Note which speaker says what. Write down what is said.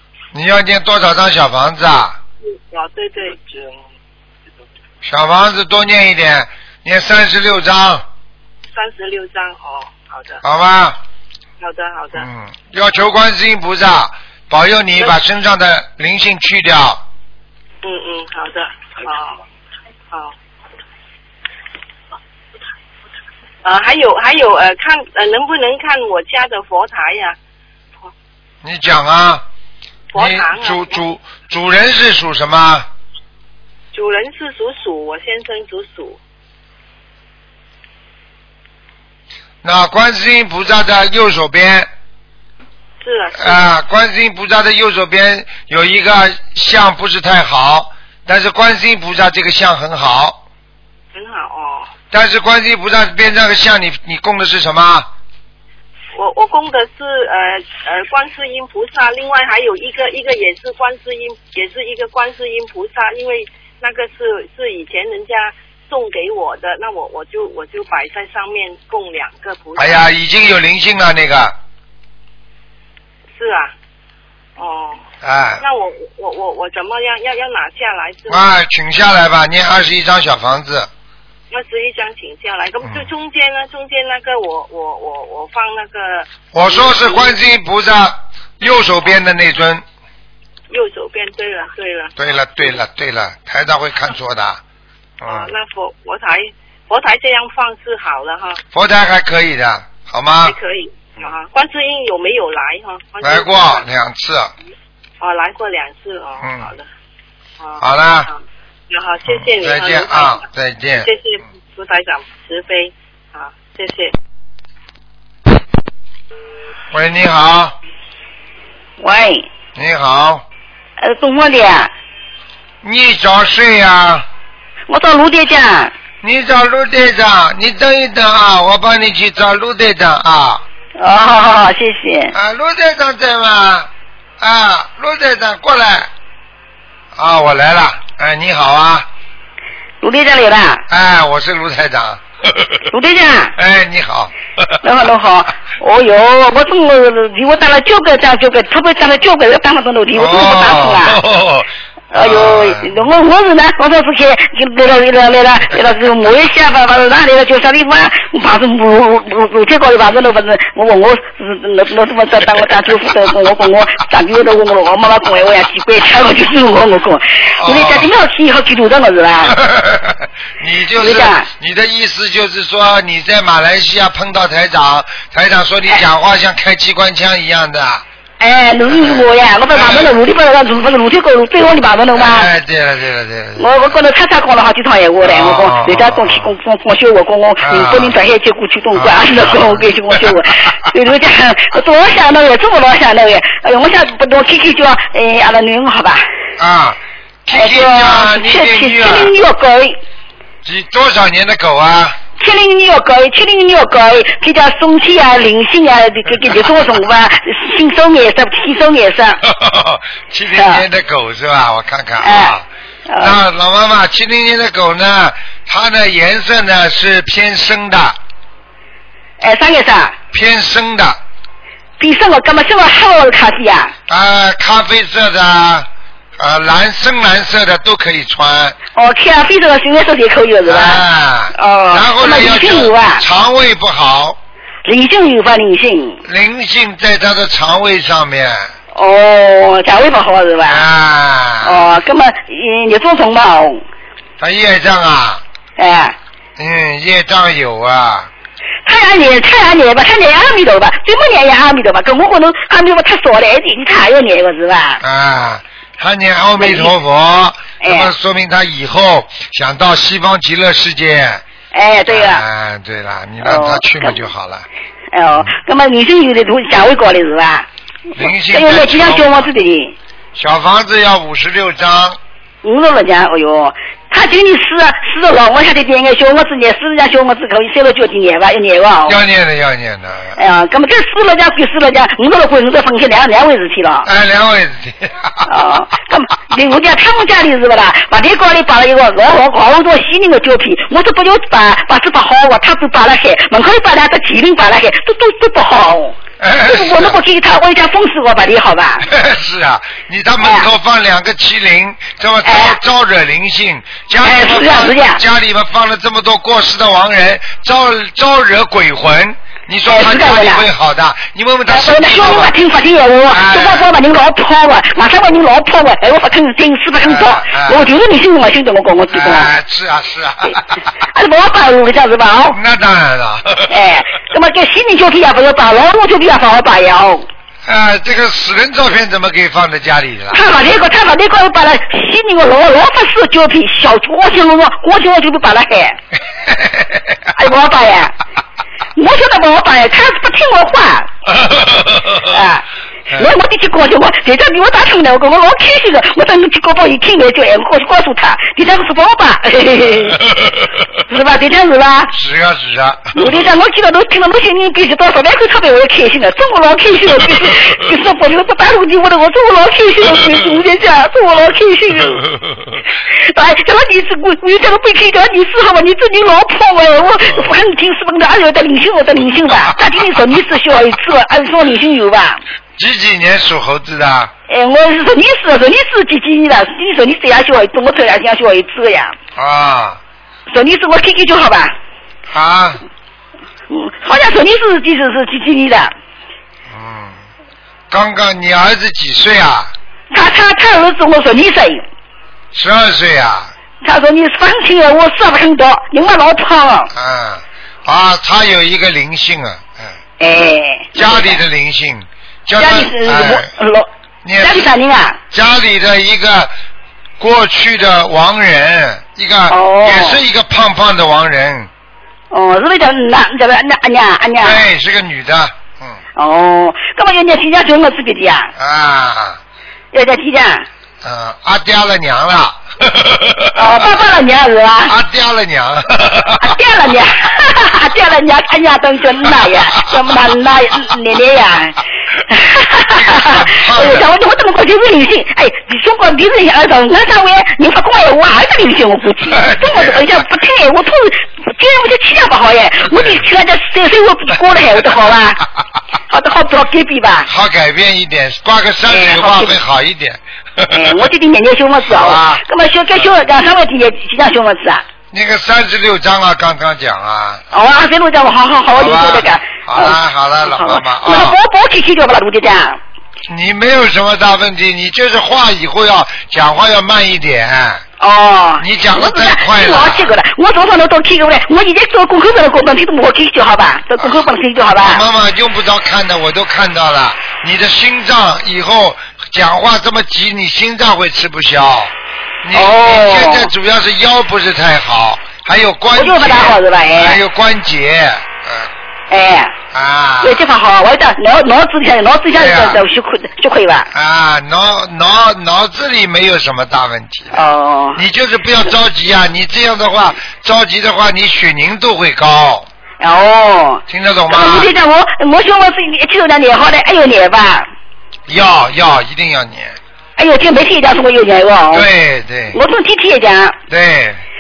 Speaker 1: 你要念多少张小房子啊？
Speaker 2: 啊对对，
Speaker 1: 小房子多念一点，念三十六张，
Speaker 2: 三十六张哦，好的
Speaker 1: 好吧？
Speaker 2: 好的好的，
Speaker 1: 嗯，要求观世音菩萨保佑你把身上的灵性去掉。
Speaker 2: 嗯嗯好的好好。呃，还有还有呃，看呃能不能看我家的佛台呀、
Speaker 1: 你讲啊，
Speaker 2: 佛堂啊
Speaker 1: 主主主人是属什么？
Speaker 2: 主人是属鼠，我先生属鼠。
Speaker 1: 那观世音菩萨的右手边
Speaker 2: 是啊，是
Speaker 1: 啊，观世音菩萨的右手边有一个像不是太好，但是观世音菩萨这个像很好，
Speaker 2: 很好哦。
Speaker 1: 但是观世音菩萨边上的像你你供的是什么？
Speaker 2: 我我供的是呃呃观世音菩萨，另外还有一个一个也是观世音，也是一个观世音菩萨，因为那个是是以前人家送给我的，那我我就我就摆在上面供两个菩萨。
Speaker 1: 哎呀，已经有灵性了那个，
Speaker 2: 是啊，哦，
Speaker 1: 哎，
Speaker 2: 那我我我我怎么样要要拿下来是吗？
Speaker 1: 啊，请下来吧，念二十一张小房子，
Speaker 2: 二十一张请下来，咁
Speaker 1: 嗯
Speaker 2: 就中间呢？中间那个我我我我放那个
Speaker 1: 我说是观世音菩萨右手边的那尊。
Speaker 2: 右手边。对了对了，
Speaker 1: 对了，对了，对了，台长会看错的。
Speaker 2: 哦，
Speaker 1: 嗯，
Speaker 2: 那佛佛台佛台这样放是好了哈，
Speaker 1: 佛台还可以的，好吗
Speaker 2: 还？可以啊。观世音有没有来哈？
Speaker 1: 来过两次，
Speaker 2: 哦，来过两次哦。
Speaker 1: 嗯
Speaker 2: 好的。哦
Speaker 1: 好了
Speaker 2: 好，那好，谢谢你。
Speaker 1: 再见啊，再见。
Speaker 2: 谢谢卢台长慈悲，好，谢谢。
Speaker 1: 喂，你好，
Speaker 3: 喂，
Speaker 1: 你好，
Speaker 3: 呃，怎么的啊，
Speaker 1: 你找谁呀、
Speaker 3: 我找卢队长。
Speaker 1: 你找陆队长，你等一等啊，我帮你去找陆队长啊。
Speaker 3: 哦，好好好，谢谢。
Speaker 1: 啊，陆队长在吗？啊，陆队长过来。啊，我来了。哎，你好啊。
Speaker 3: 卢队长来了。
Speaker 1: 哎，我是卢台长。
Speaker 3: 卢队长。
Speaker 1: 哎，你好。
Speaker 3: 侬 好，侬好。哦哟，我中午给我打了九个打，九个，特别打了九个，打了多少题，我怎么不打通了。
Speaker 1: 哦。
Speaker 3: 哎呦，我我是呢，我说是去来了来了来了来了，这个摸一下吧，反正哪里了叫啥地方？我怕是路路路路铁高的，反正那反正我问我是那那什么在当我当舅父的，我跟我长舅的我我我妈妈讲我呀奇怪，他我就是我我讲，我在家里好去好去路上我是吧？
Speaker 1: 你就是你的意思就是说你在马来西亚碰到台长，台长说你讲话像开机关枪一样的。
Speaker 3: 哎，路是我呀，我在旁边的路里边那路不是路铁高路最往里旁边的嘛。
Speaker 1: 哎，对了对了对了。
Speaker 3: 我我跟他叉叉讲了好几趟闲话嘞，我讲人家讲去讲讲讲笑话，讲我宁波人北海接过去东莞，是讲我跟讲笑话。有人讲我多老想那个，这么老想那个，哎呦，我想不多开开叫哎阿拉女儿好吧？
Speaker 1: 啊，
Speaker 3: 哎叫七七七零年狗，
Speaker 1: 几多少年的狗啊？
Speaker 3: 七零年狗，七零年狗，他叫松气啊、灵性啊，给给给做什么吧？新手颜色，新手颜色。
Speaker 1: 七零年的狗是吧？我看看啊。那老妈妈，七零年的狗呢？它的颜色呢是偏深的。
Speaker 3: 哎，啥颜色？
Speaker 1: 偏深的。
Speaker 3: 偏深的，干嘛这么黑的咖啡啊？
Speaker 1: 啊，咖啡色的，呃，蓝深蓝色的都可以穿。
Speaker 3: 哦，咖啡色的深蓝色也可以是吧？
Speaker 1: 啊。
Speaker 3: 哦。
Speaker 1: 然后呢，要
Speaker 3: 灵有啊。
Speaker 1: 肠胃不好。
Speaker 3: 灵性有吧？灵性。
Speaker 1: 灵性在他的肠胃上面。
Speaker 3: 哦，肠胃不好是吧？
Speaker 1: 啊。
Speaker 3: 哦，那么嗯，你做什么？
Speaker 1: 他业障啊。
Speaker 3: 哎。
Speaker 1: 嗯，业障有啊。
Speaker 3: 他也念，他也念吧，他念阿弥陀吧，最末念也阿弥陀吧，跟我可能阿弥陀佛太少了一点，你他也要念个是吧？
Speaker 1: 啊，他念阿弥陀佛，
Speaker 3: 哎
Speaker 1: 那么说明他以后想到西方极乐世界。
Speaker 3: 哎，对了。
Speaker 1: 啊，对了，你让他去嘛就好了。
Speaker 3: 哎哦，那么女生有的都价位高的是吧？
Speaker 1: 灵性
Speaker 3: 还有那几张小房子的。
Speaker 1: 小房子要五十六张。
Speaker 3: 五十六张，哎呦，他今年四四十六，我晓得念个小我子念，四十家小我子可以三十九念吧，要念
Speaker 1: 吧？要念的，要念的。
Speaker 3: 哎呀，那么这四十家归四十家，五十六归五十分开两两回事体了。
Speaker 1: 哎，两回事体。
Speaker 3: 哦，那么我讲他们家里是不啦？把地高里摆了一个老好好多西宁的胶皮，我说不要把把这不好哦，他都摆了海，门口里拔两个麒麟摆了海，都都都不好。我如果给他，我家封死我吧你好吧？
Speaker 1: 是啊，你他门口放两个麒麟，这么招招惹灵性，家里
Speaker 3: 放
Speaker 1: 家里面放了这么多过世的亡人，招招惹鬼魂。你说他家里会好的？你问问他身体好
Speaker 3: 吧？听不听话，这把说把你老婆啊，马上把你老婆啊，哎，我不肯真是不肯做，我就是你信我信的，我讲我知道。
Speaker 1: 是啊是啊。
Speaker 3: 还是 我摆路的样子吧？哦。
Speaker 1: 那当然了。
Speaker 3: 哎，那么这新人照片也不要把，老路照片也放我摆呀哦。
Speaker 1: 啊，这个死人照片怎么可以放在家里了？
Speaker 3: 他把那个，他把那个把那新人个老老法师照片，小郭兴我，郭兴我就不把他害。哎，我把呀。我晓得不好办，他是不听我话，啊。我我弟弟告诉我，队长给我打通了，我讲我老开心了。我等你去高报一听来就哎，我过去告诉他，队长是宝爸，是吧？队长是吧？
Speaker 1: 是啊是啊。
Speaker 3: 我队长，我听到都听到那些人必须到十万口钞票，我也开心了，中午老开心了，就是就是不就是不打通电话的，我中午老开心了，我跟你讲，中午老开心了。哎，这个你是我我讲这个背景，这个你是好吧？你这你老婆哎，我不肯听是不的，还有得灵性，我得灵性吧？他今年说你是小孩子，还是说灵性有吧？
Speaker 1: 几几年属猴子的？
Speaker 3: 哎，我是说你是说你是几几年的？你说你这样小孩子，我这样像小孩子呀。
Speaker 1: 啊。
Speaker 3: 说你是我 QQ 就好吧？
Speaker 1: 啊。
Speaker 3: 嗯，好像说你是几是是几几年的？
Speaker 1: 嗯，刚刚你儿子几岁啊？
Speaker 3: 他他他儿子我说你岁。
Speaker 1: 十二岁啊。
Speaker 3: 他说你放心啊，我说不很多，因为老胖了。
Speaker 1: 嗯，啊，他有一个灵性啊，嗯。
Speaker 3: 哎。
Speaker 1: 家里的灵性。
Speaker 3: 家里是老，家里啥人啊？
Speaker 1: 家里的一个过去的亡人，一个也是一个胖胖的亡人。
Speaker 3: 哦，是不是叫男叫阿娘阿娘阿娘？
Speaker 1: 对，是个女的。嗯。
Speaker 3: 哦，干嘛要念几家叫我自己的呀？
Speaker 1: 啊。
Speaker 3: 要念几家？
Speaker 1: 嗯，阿爹了娘了。
Speaker 3: 哦，爸爸了娘是吧？
Speaker 1: 阿爹了娘。
Speaker 3: 阿爹了娘，阿爹了娘，阿娘等叫哪呀？叫哪哪奶奶呀？哎呀，我我怎么过去是灵性？哎，你说过你是二十，二三位你发过来，我还是灵性，我估计。中国这个不听，我从今天我就气量不好耶，我就去人家三岁我不过了还会得好吧？好的，好不好改变吧？
Speaker 1: 好改变一点，挂个山水画会好一点。
Speaker 3: 哎，我就得念念小么子啊。那么小该小两三万几几张小么子啊？
Speaker 1: 那个三十六章啊，刚刚讲啊。
Speaker 3: 哦，二十六章，好好好，我就说这个。
Speaker 1: 好了好了，老妈妈。
Speaker 3: 那个包包起起掉不啦，卢？
Speaker 1: 你没有什么大问题，你就是话以后要讲话要慢一点。
Speaker 3: 哦。
Speaker 1: 你讲的太快了。
Speaker 3: 了，我早上都过了，我现在做功课功课，你都没听就好吧？做功课本听就好吧？
Speaker 1: 妈妈用不着看的，我都看到了。你的心脏以后讲话这么急，你心脏会吃不消。你你现在主要是腰不是太好，还有关节，还有关节，
Speaker 3: 嗯。哎，
Speaker 1: 啊，
Speaker 3: 有地方好，我讲脑脑子里脑子里就就可就可以吧。
Speaker 1: 啊，脑脑脑子里没有什么大问题。
Speaker 3: 哦。
Speaker 1: 你就是不要着急啊！你这样的话着急的话，你血凝度会高。
Speaker 3: 哦。
Speaker 1: 听得懂吗？
Speaker 3: 我就讲我我希望是一七年年好的，还有年吧。
Speaker 1: 要要一定要年。
Speaker 3: 哎呦，听媒体讲说我有钱哦。
Speaker 1: 对对。
Speaker 3: 我从地铁讲。
Speaker 1: 对。